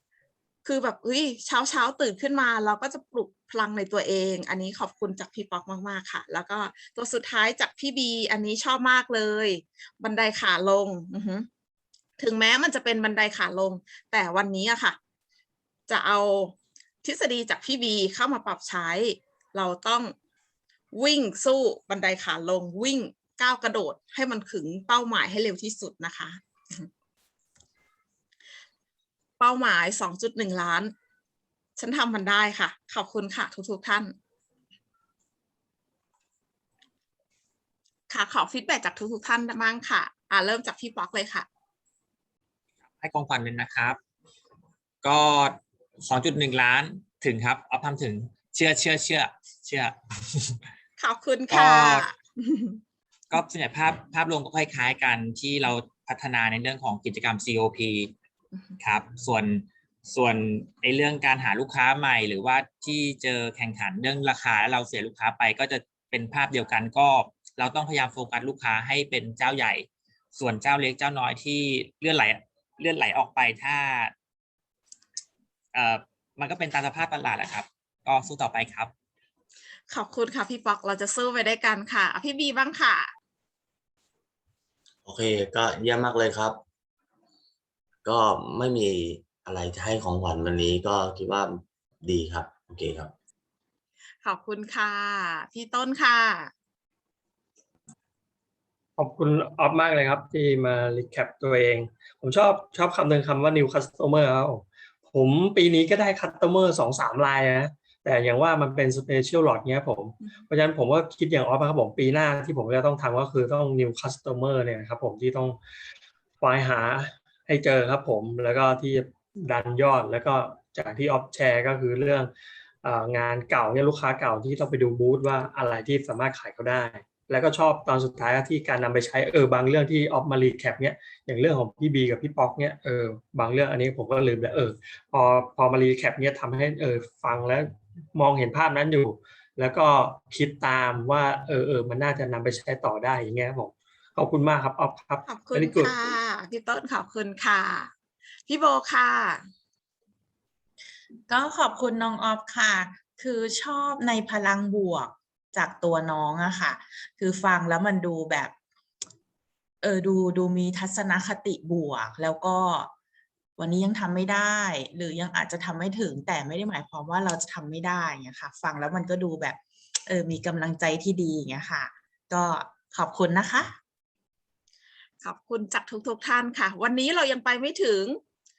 คือแบบเฮ้ยเช้าเช้าตื่นขึ้นมา เราก็จะปลุกพลังในตัวเอง อันนี้ขอบคุณจากพี่ป๊อกมากๆค่ะ แล้วก็ตัวสุดท้ายจากพี่บี อันนี้ชอบมากเลย บันไดขาลงถึงแม้มันจะเป็นบันไดขาลง แต่วันนี้อะค่ะ จะเอาทฤษฎีจากพี่บีเข้ามาปรับใช้ เราต้องวิ่งสู้บันไดขาลงวิ่งก้าวกระโดดให้มันถึงเป้าหมายให้เร็วที่สุดนะคะ เป้าหมาย 2.1 ล้าน ฉันทำมันได้ค่ะ ขอบคุณค่ะ ทุกๆท่าน ค่ะขอฟีดแบ็จากทุกๆท่านบ้างค่ะ อ่าเริ่มจากพี่ป๊อกเลยค่ะ ให้กองขวัญเลยนะครับ ก็สองจุดหนึ่งล้านถึงครับเอาทำถึงเชื่อเชื่อเชื่อเชื่อ ขอบคุณค่ะ ก็ส่วนใหญ่ภาพภาพรวมก็คล้ายๆกันที่เราพัฒนาในเรื่องของกิจกรรม COP ครับ ส่วนส่วนในเรื่องการหาลูกค้าใหม่ หรือว่าที่เจอแข่งขันเรื่องราคาแล้วเราเสียลูกค้าไปก็จะเป็นภาพเดียวกันก็ เราต้องพยายามโฟกัสลูกค้าให้เป็นเจ้าใหญ่ ส่วนเจ้าเล็กเจ้าน้อยที่เลื่อนไหลเลื่อนไหลออกไปถ้าเอ่อมันก็เป็นตามสภาพตลาดแหละครับ ก็สู้ต่อไปครับ ขอบคุณค่ะพี่ป๊อกเราจะสู้ไปได้วยกันค่ะอะพี่บีบ้างค่ะ โอเค ก็เยี่ยมมากเลยครับ ก็ไม่มีอะไรจะให้ของขวัญวันนี้ก็คิดว่าดีครับ โอเคครับ ขอบคุณค่ะ พี่ต้นค่ะ ขอบคุณออฟมากเลยครับ ที่มารีแคปตัวเอง ผมชอบชอบคำหนึ่งคำว่า new customer ครับผมปีนี้ก็ได้ customer สองสามรายนะแต่อย่างว่ามันเป็น special lot เนี้ยผม เพราะฉะนั้นผมก็คิดอย่างออฟนะครับผมปีหน้าที่ผมจะต้องทำก็คือต้อง new customer เนี่ยนะครับผมที่ต้องควายหา ให้เจอครับผมแล้วก็ที่ดันยอดแล้วก็จากที่ออฟแชร์ก็คือเรื่องงานเก่าเนี่ยลูกค้าเก่าที่ต้องไปดูบูธว่าอะไรที่สามารถขายเขาได้ แล้วก็ชอบตอนสุดท้ายที่การนำไปใช้เออบางเรื่องที่ออฟมารีแคปเนี่ยอย่างเรื่องของพี่บีกับพี่ป๊อกเนี่ยเออบางเรื่องอันนี้ผมก็ลืมแล้วเออพอพอมารีแคปเนี่ยทำให้เออฟังแล้วมองเห็นภาพนั้นอยู่ แล้วก็คิดตามว่าเออเออมันน่าจะนำไปใช้ต่อได้อย่างเงี้ยครับผม ขอบคุณมากครับออฟครับขอบคุณ Very good ค่ะพี่ต้นขอบคุณค่ะ พี่โบค่ะ ก็ขอบคุณน้องออฟค่ะ คือชอบในพลังบวกจากตัวน้องอะค่ะ คือฟังแล้วมันดูแบบเออดูดูมีทัศนคติบวก แล้วก็วันนี้ยังทำไม่ได้ หรือยังอาจจะทำไม่ถึง แต่ไม่ได้หมายความว่าเราจะทำไม่ได้อย่างเงี้ยค่ะ ฟังแล้วมันก็ดูแบบเออมีกำลังใจที่ดีอย่างเงี้ยค่ะ ก็ขอบคุณนะคะ ขอบคุณจากทุกๆท่านค่ะ วันนี้เรายังไปไม่ถึง